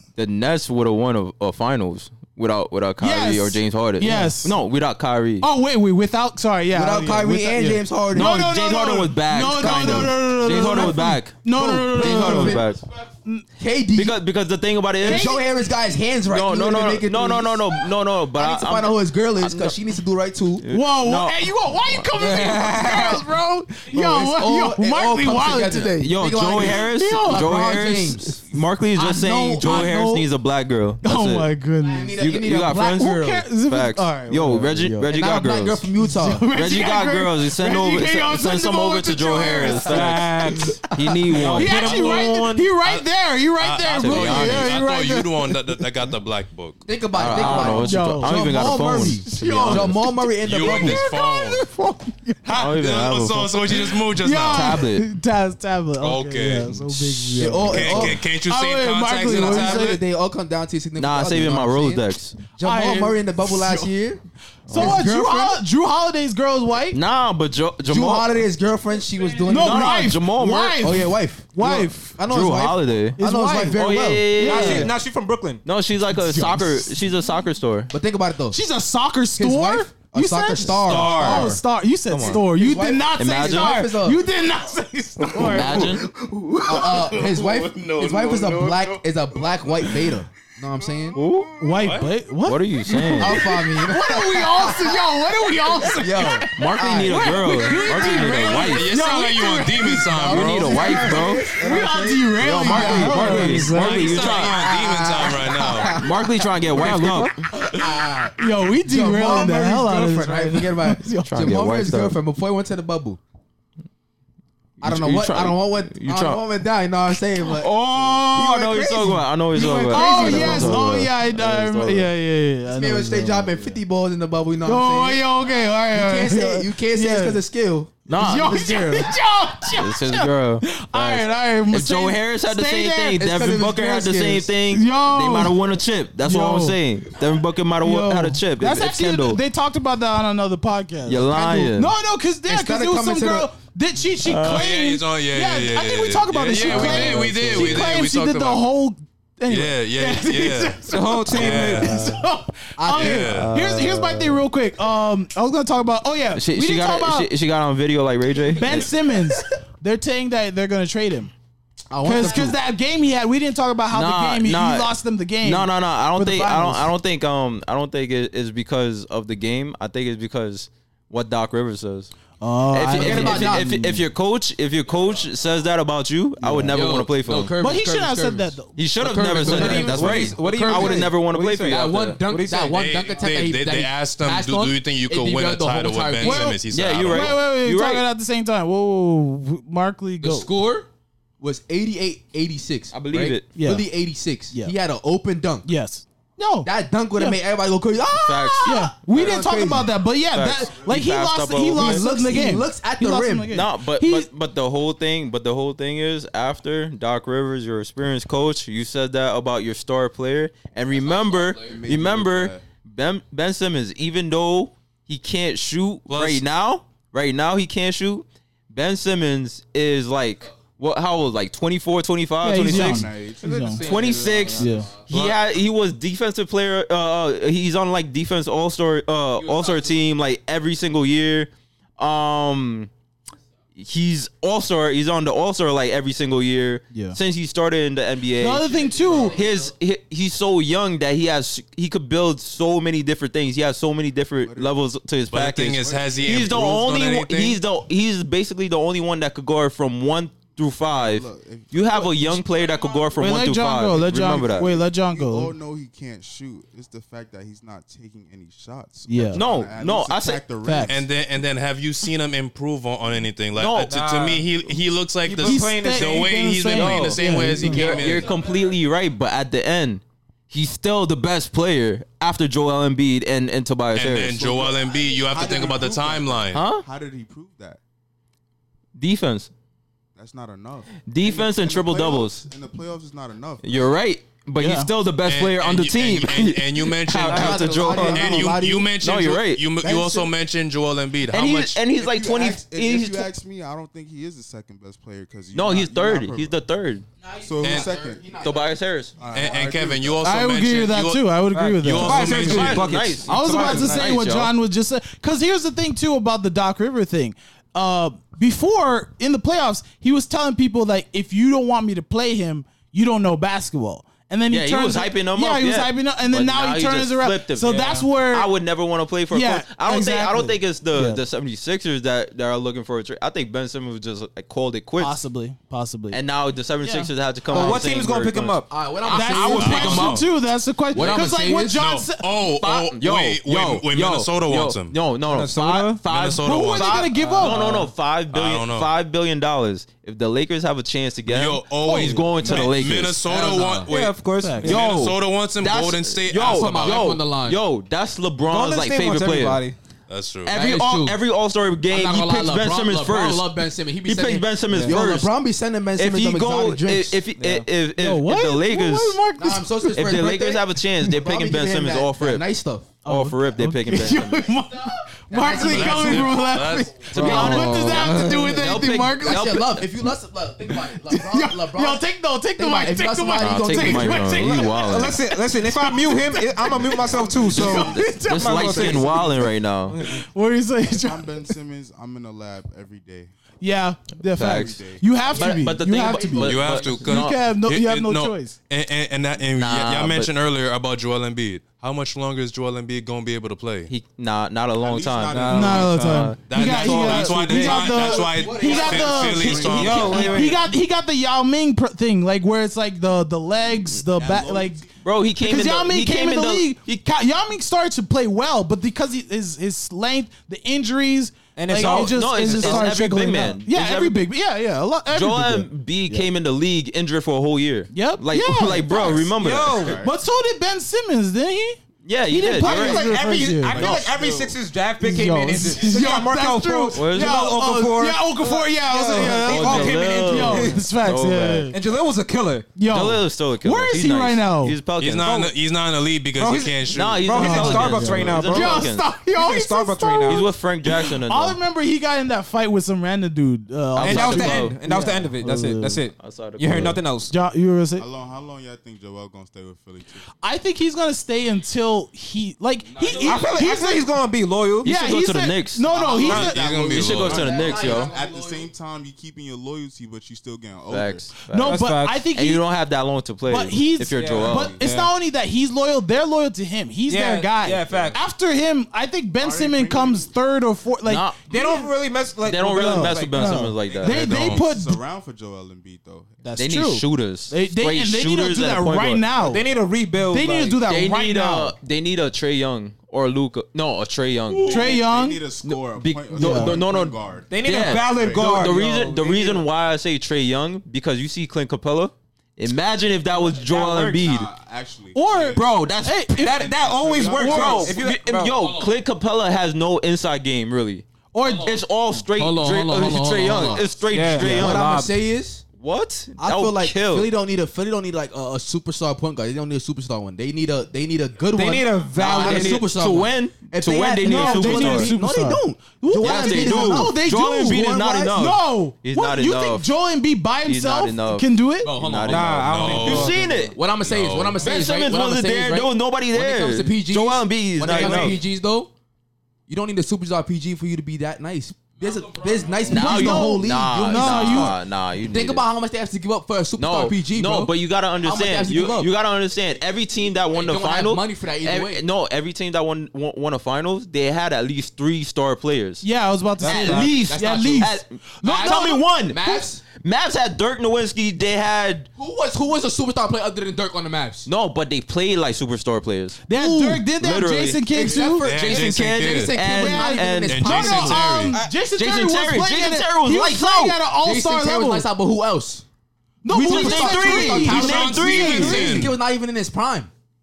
the Nets would have won a, a finals without without Kyrie Yes. or James Harden. Yes. No, without Kyrie. oh wait, wait, without sorry, yeah, Without yeah, Kyrie without- and yeah. James Harden. No, no, James no, Harden no. was back. No, no, kind no, of. no, no, no, no, James no, Harden no. was back. No, no, no, no, James no, Harden was no. back. KD. Because because the thing about it is, Joe Harris got his hands right. no, He no, would've no, been making no, no, no, threes. no, no, no. But I I, need to I'm- find out who his girl is I'm because not- she needs to do right too. Whoa, whoa, No. hey, you go, why you coming to me with girls, bro? Yo, it's what, all- yo, it all Markley comes Wilder together. today. Yo, Think about Joe it. Harris. Yo, Joe LeBron Harris. James. Markley is I just saying know, Joe I Harris know. needs a black girl. That's oh it. my You goodness. need a- You- you need you a got black friends? girl. Who cares? Facts. All right, Yo, whatever, Reggie, yo. Reggie Not a got black girl girls. from Utah. Reggie got girls. He send Reggie over, got girls. send, send some over to Joe Harris. Facts. He need one. He actually right, he right there. He right I, there, Uh, to be bro. honest, Yeah, I he thought right you there. the one that, that, that got the black book. Think about it. Think I don't know about what it. you're Yo, talking. I don't even got a Jamal phone. Murray. to be honest. Jamal Murray in the You and bubble. this phone. I don't Oh, even have So, a so, phone. so what you just moved just Yo, now? Tablet. Tabs, tablet. Okay. Okay. yeah, so big. It Yeah. all- it Can't, all- can't, can't you Oh, save wait, contacts Markley, in a what you At the end of the tablet? day, it all come down to your significant Nah, other, saving you know my what I'm Rolodex. saying? Jamal I- Murray in the bubble last year. So what? Drew, girlfriend? Hol- Drew Holiday's girl's white? Nah, but jo- Drew Jamal. Holiday's girlfriend, she was doing No, it. no, wife. Jamal Murray- wife. Oh yeah, wife. Wife. I know his Drew wife. Holiday. I know his wife wife. very Oh yeah, well. Now, yeah, she, yeah. now she from Brooklyn. No, she's like a soccer. She's a soccer store. But think about it though. She's a soccer store? wife? A you soccer said? star. Star. Oh, star. You said store. You wife- did not Imagine. say His wife star. is a- You did not say store. Imagine. Uh, uh, his wife, No, his wife no, is a no, black, no. is a black white beta. Know what I'm saying? White butt? What? What are you saying? Alpha, I mean. What are we all saying? Yo, what are we all saying? Yo, Markley need a girl. Markley need a wife. You sound like you on demon time, You bro. need a wife, bro. We all derailing. Yo, Markley, y'all. Markley, Markley, You you sound like you trying? on demon time right now. Markley trying to get wifed up. Yo, we derailing the hell out of this. girlfriend, right? Forget about it. Yo, trying to get Jamal Murray's wiped out. girlfriend before he went to the bubble. I don't know you what try- I don't want what you I try- don't want to die. You know what I'm saying? But Oh, I know what you're crazy. talking about. I know what you're talking went about. Oh crazy. I know yes. what Oh you're yeah. I, talking about. I know I what you're remember. talking Yeah, yeah, yeah. I me know and what Shay you're talking dropping 50 balls in the bubble. You know what about. I'm Oh saying? yeah. Okay. All right. all You can't right. say it. You can't say it's because of skill. about. Nah, Yo, It's yo, zero. yo, yo, it's his yo. girl. All right, all right. If Joe Harris had the same thing, It's 'cause of Devin his Booker had the grandkids. same thing, Yo. they might have won a chip. That's what I'm Yo. saying. Devin Booker might have had a chip. That's It's, it's actually Kendall. they talked about that on another podcast. You're lying. No, no, because there, Instead because of it was coming some to the- girl. Did she? She Oh, claimed. yeah, he's on. Yeah, yeah, yeah. I think we yeah, talked about yeah, this. She Yeah, we claimed- did. We did. She We did. claimed We she talked did the about it. whole. Anyway. Yeah, yeah, yeah. The whole team. Yeah. So, um, Yeah. here's here's my thing, real quick. Um, I was gonna talk about. Oh yeah, She, we she didn't talk got about she, she got on video like Ray J. Ben Simmons. They're saying that they're gonna trade him I want them because to. that game he had. We didn't talk about how Nah, the game he, nah. he lost them the game. No, no, no. I for don't the think I don't finals. I don't think um I don't think it is because of the game. I think it's because what Doc Rivers says. Oh, If, I- if, forget if, about Doc. if, if, if your coach if your coach says that about you, I would never Yo, want to play for no, him. Kervis, but he Kervis, should have said Kervis. that though. He should have Kermit, never said what do that. you- That's what do right. you- what do you- I would have Kermit, never want what to do play you for say? you. That after one that. dunk- What he that said? one They- dunk attack. they- that he- they- that they he asked him, passed do- on, do you think you it could win derailed a the whole title with entire Ben world. Simmons? He said, Yeah, "I don't you're right. Wait, wait, wait. You're talking right. at the same time. Whoa, whoa, whoa. Markley, The go. score was 88 86. I believe it. Yeah. Really 86. Yeah. He had an open dunk. Yes. No. That dunk would have Yeah. made everybody go crazy. Ah! Facts. yeah. We didn't was talk crazy. about that, but yeah, Facts. that, like he, He passed lost. up He a- lost He them looks- the he game. looks at He the lost them rim. game. No, but, He- but but the whole thing, but the whole thing is after Doc Rivers, your experienced coach, you said that about your star player, and remember, remember Ben Ben Simmons, even though he can't shoot Plus- right now, right now he can't shoot. Ben Simmons is like what? How old? Like 24, 25, Yeah, he's 26? young. Nice. He's young. 26. Yeah. He had he was defensive player. Uh, he's on like defense all star uh all star team like every single year. Um, he's all star. He's on the all star like every single year. Yeah. Since he started in the NBA. The other thing too, his he, he's so young that he has he could build so many different things. He has so many different levels to his But the package. thing is, has he he's the improved on only one, anything? he's the he's basically the only one that could guard from one through five. Look, if- you have a young player that could guard from wait, one let through John five. go. Let John. Remember that. Wait, let John We all go. know Oh, he can't shoot. It's the fact that he's not taking any shots. Yeah. No, At no, least I say- attack the rim. Facts. And then and then have you seen him improve on, on anything? Like No. uh, to, to me, he he looks like the, He's the, staying way the he's been same. playing the same Yeah, way as he he's came You're, in. you're completely right, but at the end, he's still the best player after Joel Embiid and, and Tobias and Harris. then Joel Embiid, you have How to think did he about the prove that? timeline. huh? How did he prove that? Defense, That's not enough. defense, and the triple playoffs- doubles. In the playoffs is not enough. You're right, but he's Yeah. still the best And- player on and the you- team. and- and- and you mentioned- after Joel, And And you, you mentioned No, you're Jo- right. You, m- you also mentioned Joel Embiid. How and he's much? and he's If like you twenty. ask- if, he's if you tw- ask me, I don't think he is the second best player because no, he's third. He's the third. so And- who's second? Tobias Harris. All right, and, I and agree Kevin, with you also I would mentioned agree with that you, al- too. I would agree with you that. also Harris mentioned is buckets. nice. I was about Tobias to is say nice, what yo. John was just saying. Because here's the thing too about the Doc River thing. Uh, before in the playoffs, he was telling people like, if you don't want me to play him, you don't know basketball. And then Yeah, he, he turns was hyping them yeah, up, he was yeah. hyping up, and then But now, now he he turns just flipped around. him, So yeah. that's where I would never want to play for. a Yeah, coach. I don't think I exactly. don't think it's the Yeah. the 76ers that that are looking for a trade. I think Ben Simmons just like, called it quits, possibly, possibly. and now the 76ers have to come. But out what saying team's gonna we're pick him gonna- up? All right, what I'm that's the saying is- would pick him question up. too. That's the question. What I'ma Because like say what is- John No. said, Oh, oh, Yo, wait, yo, wait, wait, yo, Minnesota yo, wants him. No, no, no. Minnesota? Five, five, Minnesota Who wants are they him. gonna give up? No, no, no. Five I don't billion, know. five billion dollars. If the Lakers have a chance to get him, Yo, oh, he's wait. going to the Min- Lakers. Minnesota Hell wants. no. Wait, Yeah, of course. Facts. Yo, Minnesota wants him. that's- Golden State. Yo, asked him out. yo, on the line. yo, that's LeBron's Golden like State favorite wants player. everybody. That's true. Every is all true. every All Star game, I'm he not gonna picks lie, Ben LeBron- Simmons LeBron first. love Ben Simmons. He be He sending- picks Ben Simmons Yo, first. LeBron be sending Ben If he Simmons some go, exotic if drinks. if if, if, if, Yo, what? the Lakers, Why Mark Nah, I'm so serious if for the his Lakers birthday, have a chance, they're Bobby picking giving Ben him Simmons that- off that rip. Nice stuff. Off rip, they're picking Ben Simmons. Barkley That's coming different. from left. That's- To be honest, What does that have to do with They'll anything, pick- Mark? they'll That shit, pick- love. If you love, love, think about it. LeBron, LeBron. Yo, take no, take the Think about mic, it. If take that's the somebody mic. you I'll gonna take the take mic, it. bro. You wildin'. Listen, listen. If I mute him, I'm gonna mute myself too. So This I'm light gonna say- skin wilding right now. What are you saying? that. I'm John? Ben Simmons. I'm in the lab every day. Yeah, yeah, Facts. facts. You have to But- be. but the you thing have about- to be. but- You have to. 'cause- You can have no- you have no choice. And and, and, that, and Nah, y- y'all but- mentioned earlier about Joel Embiid. How much longer is Joel Embiid gonna be able to play? He nah, not a long least time. not Not all uh, the time. That- He got- that's, he all- got- that's why. he got the- That's why. he got the- Philly's he- talking. Yo, wait, wait. He got he got the Yao Ming pr- thing, like where it's like the the legs, the back, like Bro, he came in because the Yao Ming he came in the, league. he- Ka- Yao Ming started to play well, but because he, his his length, the injuries, And it's like, all- it just, no, it it's- just it's started every big trickling man. down. Yeah, It's every every- big. Yeah, yeah. A lot, every Joel big man. Embiid came in the league injured for a whole year. Yep. Like, Yeah. like, bro, remember Yo. that? But so did Ben Simmons, didn't he? Yeah, he, did. didn't play. You're He right. was like every, Yo. I feel like every Sixers draft pick came Yo, in. Is, yo, yeah, Markel that's true. Fultz, Where is Jamal uh, Okafor, yeah, Okafor, yeah, I was- Yo. yeah, They that's- all came in Yo, Oh, Jalil. it's facts, So yeah. bad. and Jalil was a killer. Yo, Jalil is still a killer. Oh. Where is He's he nice. right now? He's Pelicans. He's not. In the, he's not in the league because Bro, he he's- can't shoot. Nah, he's Bro, in he's in Pelicans. Starbucks right now, He's in bro. yo, Pelicans. stop, yo, in he's in Starbucks right now. He's with Frank Jackson. And All I them. remember he got in that fight with some random dude. Uh, And And that was the Outside the end. club. And that was the end of it. That's it. That's it. Outside the You heard club. nothing else. John, you were gonna say- How long? How long y'all think Joel gonna stay with Philly? Too? I think he's gonna stay until he like he. he- I feel like, I he's feel like he's gonna be loyal. yeah, should go he's to the a- Knicks. No, no, He's he's. a- gonna be Oh, He should go loyal. to the Knicks, yo. At the same time, you keeping your loyalty, but you still getting older. Facts. no, That's but facts. I think And you he. don't have that long to play But he's. if you're Yeah. Joel. But it's not only that he's loyal; they're loyal to him. He's Yeah, their guy. yeah, facts. After him, I think Ben Simmons comes third or fourth. Like Nah. They don't really mess. Like, they don't really No, mess with Ben no. Simmons like that. Uh, they they don't. put. It's around for Joel Embiid though. That's They need true. shooters. They they, Straight and they need to shooters do and a that point right guard. now. They need a rebuild. They need to like- do that They right need now. a they need a Trey Young or Luca. No, a Trey Young. Trey Young. They need a scorer. a be- point- a no, scoring no, no, no. point guard. They need Yeah. a valid The- guard. The yo. reason the They reason why I say Trey Young because you see Clint Capella. Imagine if that was Joel works. Embiid, Nah, Uh, actually, Or bro. That's that that always works. bro. Bro, if you, y- bro. Yo, Clint Capella has no inside game really, or it's all straight. Hold on, Trey hold on, hold on, Trey hold on, Young. hold on. It's straight Yeah. Trey Yeah. What Young. I'm gonna Rob. say is, What? I That feel would like kill. Philly don't need a Philly don't need like a, a superstar point guard. They don't need a superstar one. They need a they need a good They one. need a and valid- a They need- superstar to one. win- If to win, they need a no, superstar. No, they don't. Joel Yes, they Embiid is- do. No, they Joel do. Embiid is not Why- enough. No, He's what? not you enough. think Joel Embiid by He's not himself enough. can do it? Oh, hold Nah, on. nah, I don't no, think- You've no. seen it. What I'm gonna say is what I'm gonna say Ben is right. Simmons What I'm gonna wasn't say there. is right. There was nobody there. When it comes to PGs, Joel Embiid is when not it comes to enough. PGs though, you don't need a superstar PG for you to be that nice. There's a, there's nice Nah, PGs in you- the whole league. Nah, You- nah, you- nah, nah, you need Think it. about how much they have to give up for a superstar no, PG, no, bro. but you gotta much they have understand. to You, give up? you gotta understand. Every team that won They the don't have final, money for that either every- way. no, every team that won won, won a finals, they had at least three star players. Yeah, I was about to say At that. least, That's yeah, at not true. least. At- No, tell no, me one. Mavs? Mavs had Dirk Nowitzki. They had Who was who was a superstar player other than Dirk on the Mavs? no, but they played like superstar players. They had Dirk, did they have literally. Jason Kidd Except too? for And Jason, Jason Kidd. Kidd. Jason Kidd And- was not even in and- this and pot. Jason No, no, Terry. um, Jason, Jason Terry was Terry. playing Jason at, a- Terry was he lights playing at out. an all-star Jason Terry level. was nice, but who else? no, We who just was named that three. three? We He named shot three. three. Jason Kidd was not even in his prime.